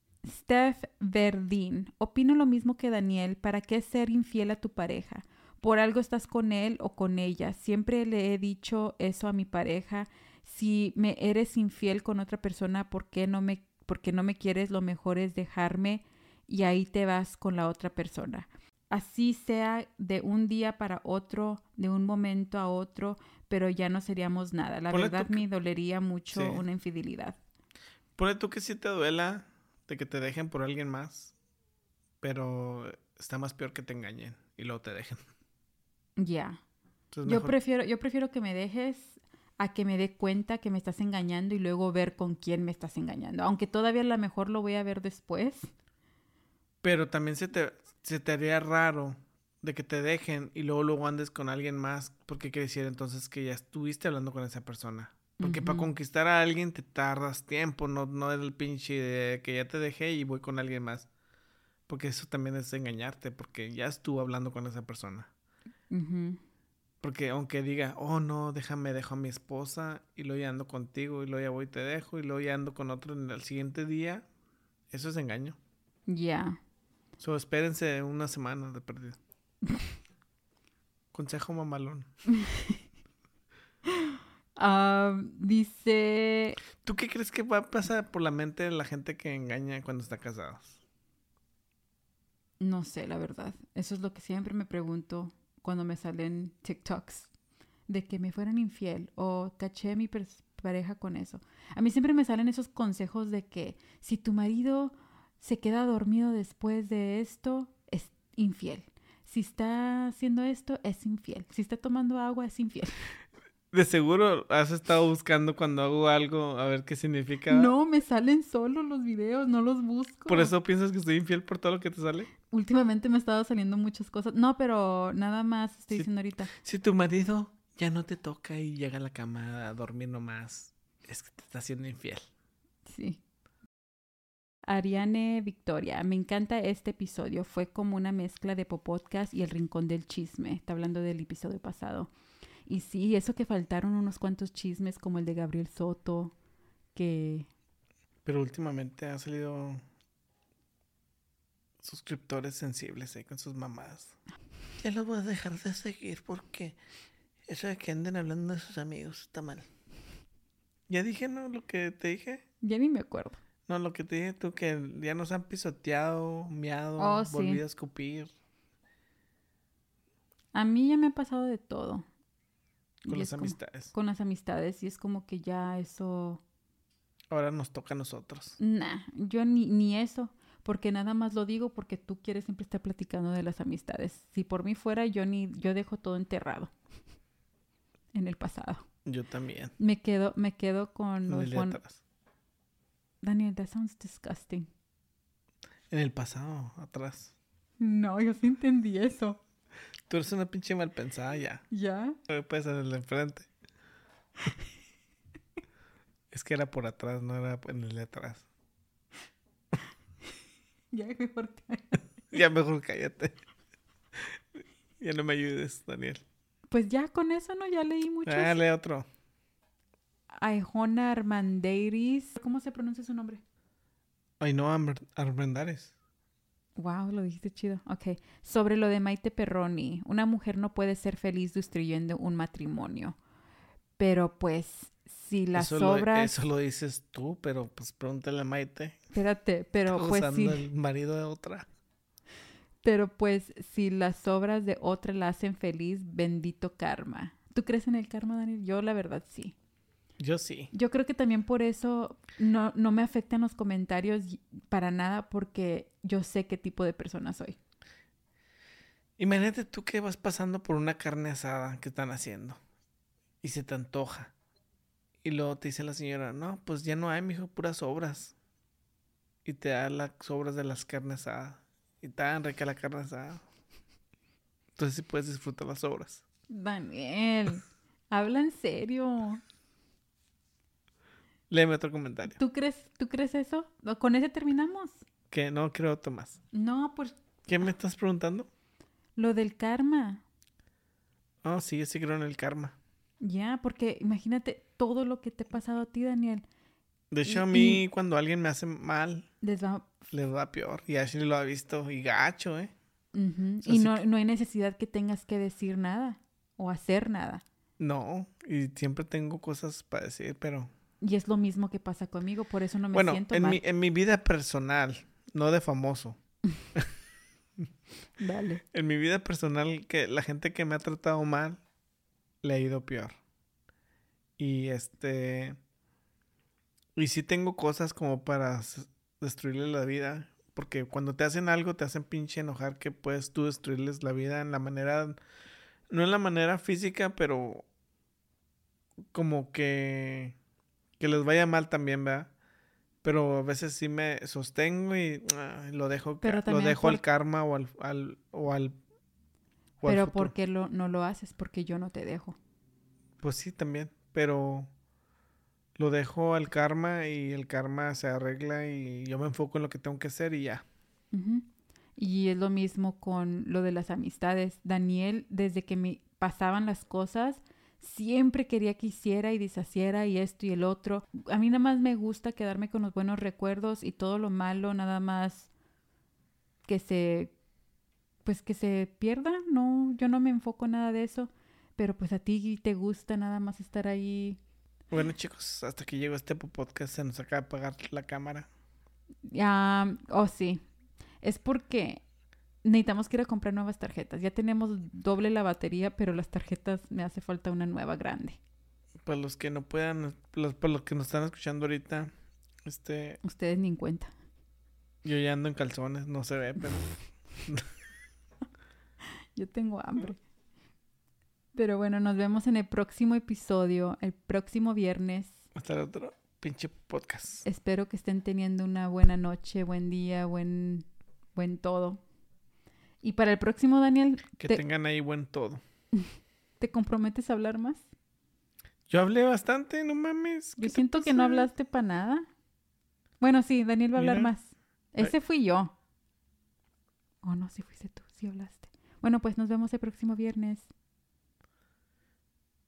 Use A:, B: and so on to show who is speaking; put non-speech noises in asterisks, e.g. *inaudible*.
A: Steph Verdín, opino lo mismo que Daniel, ¿para qué ser infiel a tu pareja? Por algo estás con él o con ella. Siempre le he dicho eso a mi pareja. Si me eres infiel con otra persona, ¿por qué no me, por qué no me quieres? Lo mejor es dejarme y ahí te vas con la otra persona. Así sea de un día para otro, de un momento a otro, pero ya no seríamos nada. La
B: Ponle
A: verdad
B: tú que-
A: me dolería mucho
B: Sí.
A: una infidelidad.
B: Pone tú que sí te duela de que te dejen por alguien más, pero está más peor que te engañen y luego te dejen.
A: Ya.
B: Entonces,
A: Yo
B: mejor-
A: prefiero, yo prefiero que me dejes a que me dé cuenta que me estás engañando y luego ver con quién me estás engañando. Aunque todavía a lo mejor lo voy a ver después.
B: Pero también se te, se te haría raro de que te dejen y luego luego andes con alguien más, porque quiere decir entonces que ya estuviste hablando con esa persona. Porque para
A: Ujú.
B: conquistar a alguien te tardas tiempo, no, no es el pinche de que ya te dejé y voy con alguien más. Porque eso también es engañarte, porque ya estuvo hablando con esa persona.
A: Ujú.
B: Porque aunque diga, oh no, déjame, dejo a mi esposa y luego ya ando contigo y luego ya voy y te dejo y luego ya ando con otro en el siguiente día, eso es engaño.
A: Ya.
B: So, espérense una semana de *laughs* perdida. Consejo mamalón.
A: Ah, dice,
B: ¿Tú qué crees que va a pasar por la mente de la gente que engaña cuando está casados?
A: no sé, la verdad. Eso es lo que siempre me pregunto cuando me salen TikToks de que me fueran infiel o caché a mi pers- pareja con eso. A mí siempre me salen esos consejos de que si tu marido se queda dormido después de esto, es infiel. Si está haciendo esto, es infiel. Si está tomando agua, es infiel.
B: De seguro has estado buscando cuando hago algo a ver qué significa.
A: No, me salen solo los videos, no los busco.
B: ¿Por eso piensas que estoy infiel por todo lo que te sale?
A: Últimamente me han estado saliendo muchas cosas. No, pero nada más estoy
B: Sí.
A: diciendo ahorita.
B: Si tu marido ya no te toca y llega a la cama a dormir nomás, es que te está haciendo infiel.
A: Sí. Ariane Victoria, me encanta este episodio. Fue como una mezcla de Popodcast y El Rincón del Chisme. Está hablando del episodio pasado. Y sí, eso que faltaron unos cuantos chismes como el de Gabriel Soto, que...
B: Pero últimamente han salido suscriptores sensibles ahí con sus mamadas. Ya los voy a dejar de seguir porque eso de que anden hablando de sus amigos está mal. Ya dije, ¿no? Lo que te dije.
A: Ya ni me acuerdo.
B: No, lo que te dije tú, que ya nos han pisoteado, miado,
A: Oh, sí.
B: volvido a escupir
A: A mí ya me ha pasado de todo. Y
B: con
A: es
B: las
A: como-
B: amistades.
A: Con las amistades. Y es como que ya eso...
B: Ahora nos toca a nosotros.
A: Nah, yo ni, ni eso, porque nada más lo digo porque tú quieres siempre estar platicando de las amistades. Si por mí fuera, yo ni yo dejo todo enterrado en el pasado.
B: Yo también.
A: Me quedo me quedo con
B: No
A: los Juan-
B: atrás.
A: Daniel, that sounds disgusting.
B: En el pasado, atrás.
A: No, yo sí entendí eso.
B: Tú eres una pinche mal pensada ya.
A: ¿Ya?
B: Eh, Pues en el
A: *laughs*
B: de enfrente. es que era por atrás, no era en el de atrás.
A: Ya *laughs* mejor te-
B: Ya mejor cállate. *laughs* ya no me ayudes, Daniel.
A: Pues ya con eso Ah, no ya leí muchos.
B: Dale otro.
A: Aijona Armandeiris. ¿Cómo se pronuncia su nombre?
B: Ay, no, Amber- Armendares.
A: Wow, lo dijiste chido. Ok. Sobre lo de Maite Perroni, una mujer no puede ser feliz destruyendo un matrimonio. Pero pues, si las
B: eso, lo, e-
A: obras.
B: eso lo dices tú, pero pues pregúntale a Maite.
A: Espérate, pero
B: Está
A: pues
B: usando
A: sí.
B: el marido de otra.
A: Pero pues, si las obras de otra la hacen feliz, bendito karma. ¿Tú crees en el karma, Daniel? Yo, la verdad, sí.
B: Yo sí.
A: Yo creo que también por eso no, no me afectan los comentarios y- para nada, porque yo sé qué tipo de persona soy.
B: Imagínate tú que vas pasando por una carne asada que están haciendo y se te antoja. Y luego te dice la señora, no, pues ya no hay, mijo, puras sobras. Y te da las sobras de las carnes asadas. Y tan rica la carne asada. Entonces sí puedes disfrutar las sobras.
A: Daniel, habla en serio.
B: Léeme otro comentario.
A: ¿Tú crees, ¿Tú crees eso? ¿No- ¿Con ese terminamos?
B: Que no creo otro más.
A: No, pues
B: ¿Qué me estás preguntando?
A: lo del karma.
B: Oh, sí, yo sí creo en el karma.
A: Ya, porque imagínate todo lo que te ha pasado a ti, Daniel.
B: De hecho, a
A: Y-
B: mí cuando alguien me hace mal,
A: Les va...
B: les va peor. Y Ashley lo ha visto y gacho, ¿eh?
A: Ujú,
B: Así
A: Y no, no hay necesidad que tengas que decir nada o hacer nada.
B: No, y siempre tengo cosas para decir, pero...
A: Y es lo mismo que pasa conmigo, por eso no me
B: bueno,
A: siento
B: en
A: mal.
B: mi, en mi vida personal, no de famoso.
A: Dale.
B: En mi vida personal, que la gente que me ha tratado mal, le ha ido peor. Y este. Y sí tengo cosas como para s- destruirle la vida. Porque cuando te hacen algo, te hacen pinche enojar que puedes tú destruirles la vida en la manera. No en la manera física, pero. Como que. Que les vaya mal también, ¿verdad? Pero a veces sí me sostengo y ah, lo dejo,
A: Pero
B: ca- lo
A: también
B: dejo al
A: por-
B: karma o al. al- o al o al
A: Pero
B: futuro.
A: ¿por qué lo, no lo haces? Porque yo no te dejo.
B: Pues sí, también, pero lo dejo al karma y el karma se arregla y yo me enfoco en lo que tengo que hacer y ya.
A: Ujú. Y es lo mismo con lo de las amistades. Daniel, desde que me pasaban las cosas, siempre quería que hiciera y deshaciera y esto y el otro. A mí nada más me gusta quedarme con los buenos recuerdos y todo lo malo nada más que se pues que se pierda. No, yo no me enfoco en nada de eso, pero pues a ti te gusta nada más estar ahí.
B: Bueno, chicos, hasta que llegó este podcast se nos acaba de apagar la cámara.
A: Ah, oh, sí. Es porque necesitamos que ir a comprar nuevas tarjetas. Ya tenemos doble la batería, pero las tarjetas me hace falta una nueva grande.
B: Para los que no puedan, los- para los que nos están escuchando ahorita, este,
A: Ustedes ni en cuenta.
B: yo ya ando en calzones, no se ve, pero
A: Yo tengo hambre. Pero bueno, nos vemos en el próximo episodio, el próximo viernes.
B: hasta el otro pinche podcast.
A: Espero que estén teniendo una buena noche, buen día, buen, buen todo. Y para el próximo, Daniel,
B: Que
A: te-
B: tengan ahí buen todo.
A: ¿te comprometes a hablar más?
B: Yo hablé bastante, no mames. ¿qué
A: Yo
B: te
A: siento que no
B: pasa?
A: hablaste para nada. Bueno, sí, Daniel va a hablar
B: Mira.
A: más. Ese fui yo. Oh, no, sí fuiste tú, sí hablaste. Bueno, pues nos vemos el próximo viernes.